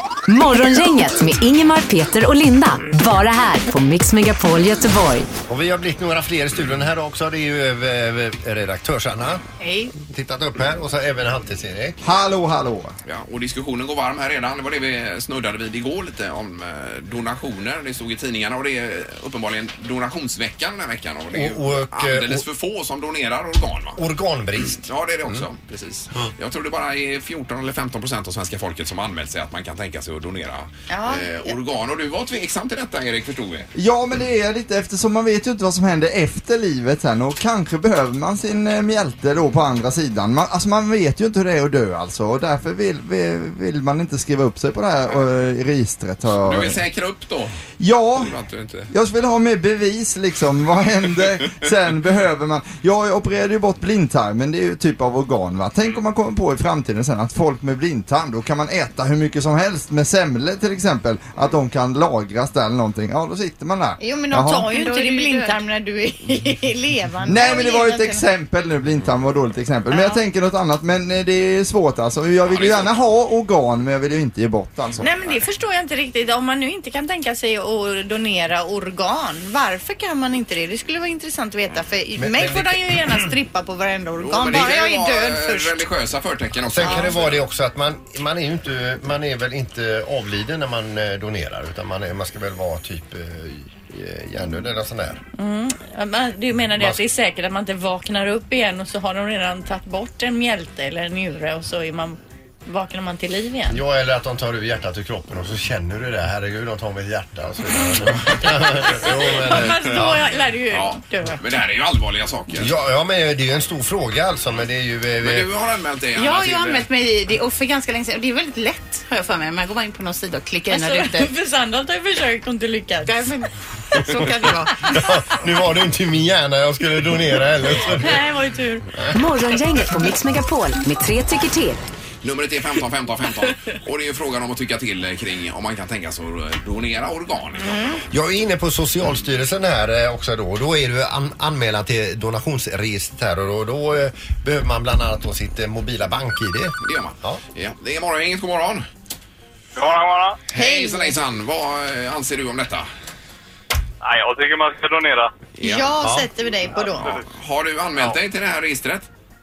Morgongänget med Ingemar, Peter och Linda. Bara här på Mix Megapol Göteborg. Och vi har blivit några fler i studion här också. Det är ju eh, eh, redaktörs-Anna. Hej. Tittat upp här och så även Halvtids-Erik. Hallå, hallå. ja, och diskussionen går varm här redan. Det var det vi snuddade vid igår lite om eh, donationer. Det stod i tidningarna och det är uppenbarligen donationsveckan den här veckan. Och det är ju Och- och, eh, alldeles och- för få som donerar organ va? Organbrist. Ja, det är det också. Mm, Precis. Jag tror det bara är 14 eller 15 procent av svenska folket som anmält sig att man kan tänka sig att donera Ja. eh, organ. Och du var tveksam till detta, Erik, förstod vi. Ja, men det är lite eftersom man vet ju inte vad som händer efter livet sen och kanske behöver man sin eh, mjälte då på andra sidan. Man, alltså man vet ju inte hur det är att dö alltså och därför vill, vill, vill man inte skriva upp sig på det här eh, registret. har- Du vill säkra upp då? Ja, Att du inte... Jag vill ha mer bevis liksom. Vad händer sen? Behöver man? Jag opererade ju bort blindtarmen, det är ju typ av organ va. Tänk om man kommer på i framtiden sen att folk med blindtarm, då kan man äta hur mycket som helst med semlor till exempel, att de kan lagras där eller någonting. Ja, då sitter man där. Jo men de Jaha. tar ju Men då inte är din du ju död. blindtarm när du är levande. Nej men det var ju ett Egentligen. exempel nu, blindtarm var ett dåligt exempel. Men Ja. jag tänker något annat, men eh, det är svårt alltså. Jag vill det ju är gärna ha organ men jag vill ju inte ge bort alltså. Nej men det förstår jag inte riktigt. Om man nu inte kan tänka sig att donera organ, varför kan man inte det? Det skulle vara intressant att veta för i- Men- mig men får det- de ju gärna strippa på varenda Jo, organ men det bara kan jag ju är vara, död eh, först. religiösa förtecken också. Sen kan det vara det också att man, man, är, ju inte, man är väl inte avliden när man eh, donerar utan man, är, man ska väl vara typ eh, hjärndöd eller sån där. Ja, men Du menar det att det är säkert att man inte vaknar upp igen och så har de redan tagit bort en mjälte eller en njure och så är man, vaknar man till liv igen? Ja, eller att de tar ur hjärtat ur kroppen och så känner du det. Herregud, de tar mitt hjärta och så vidare. jo, men, eh, Fast då lär du ju Ja, dö. men det här är ju allvarliga saker. ja, ja, men det är ju en stor fråga alltså men det är ju... eh, Men du har anmält dig Anna, Ja, till- jag har anmält mig i det och för ganska länge sedan. Det är väldigt lätt har jag för mig. Man går bara in på någon sida och klickar in och Alltså, rutor. för Sandholt har ju försökt och inte lyckats. Nej, men Så kan det vara. Ja, nu var det inte i min hjärna jag skulle donera heller. Så det, Nej, det var ju tur. Morgongänget på Mix Megapol med tre tycker till. Numret är 15 15 15 och det är ju frågan om att tycka till eh, kring om man kan tänka sig att eh, donera organ. Jag är inne på Socialstyrelsen här eh, också då. Då är du an anmälan till donationsregistret här och då eh, behöver man bland annat då sitt eh, mobila bank-id. Det gör man. Ja. Ja. Det är morgongänget, god morgon. Godmorgon, godmorgon. Hejsan hejsan, vad eh, anser du om detta? Nej, jag tycker man ska donera. Jag sätter vi dig på då. Har du anmält dig till det här registret?